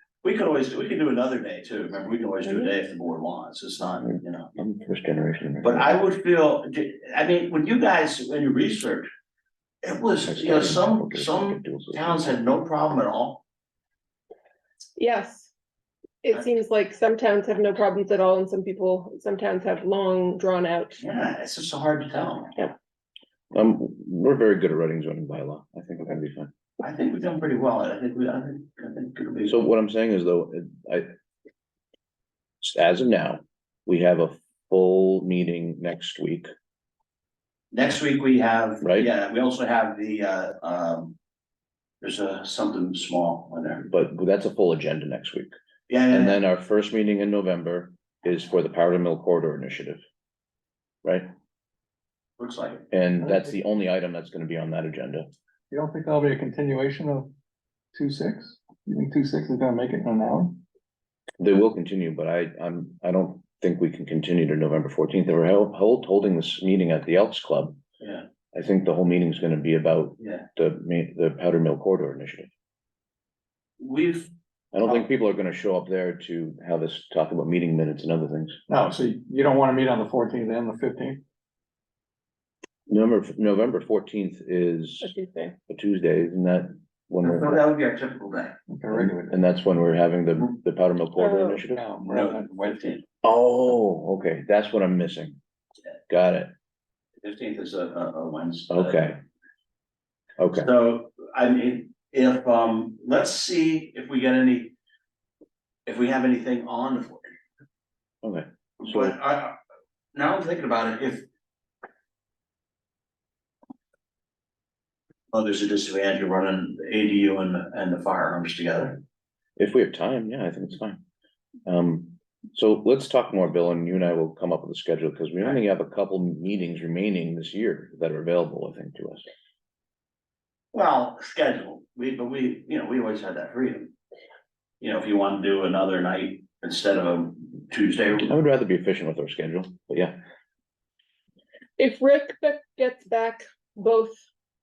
We could always, we could do another day too, remember, we can always Mm-hmm. do a day if the board wants, it's not, you know. I'm first generation. But I would feel, I mean, when you guys, when you research, it was, you know, some, some towns had no problem at all. Yes. It seems like some towns have no problems at all and some people, some towns have long drawn out. Yeah, it's just so hard to tell, Um, we're very good at writing zoning bylaw. I think we're gonna be fine. I think we've done pretty well, I think we, I think, I think it'll be. So what I'm saying is though, I. As of now, we have a full meeting next week. Next week we have, Right. yeah, we also have the, uh, um. There's a, something small on there, But that's a full agenda next week. yeah, yeah, And yeah, then our first meeting in November is for the Powder Mill Corridor Initiative. Right? looks like it. And that's the only item that's gonna be on that agenda. You don't think that'll be a continuation of two-six? You think two-six is gonna make it in an hour? They will continue, but I, I'm, I don't think we can continue to November fourteenth. They were held, hold- holding this meeting at the Elks Club. Yeah. I think the whole meeting's gonna be about Yeah. the, ma- the Powder Mill Corridor Initiative. We've, I don't think people are gonna show up there to have us talk about meeting minutes and other things. No, so you you don't wanna meet on the fourteenth and the fifteenth? November, November fourteenth is a Tuesday. a Tuesday, isn't that when no, we're, that would be our typical day. Okay, regular. and that's when we're having the, the Powder Mill Oh. Corridor Initiative? No, we're not No, on fifteenth. Oh, okay, that's what I'm missing. Got it, Fifteenth is a, a, a Wednesday. okay. Okay, So, I mean, if, um, let's see if we get any. If we have anything on the fourteenth. okay, But I, I- now I'm thinking about it, if. Oh, there's a disadvantage of running the ADU and, the- and the firearms together. if we have time, yeah, I think it's fine. Um, so let's talk more, Bill, and you and I will come up with a schedule, because we only have a couple meetings remaining this year that are available, I think, to us. Well, schedule, we, but we, you know, we always had that freedom. You know, if you want to do another night instead of a Tuesday, I would rather be efficient with our schedule, but yeah, If Rick be- gets back both,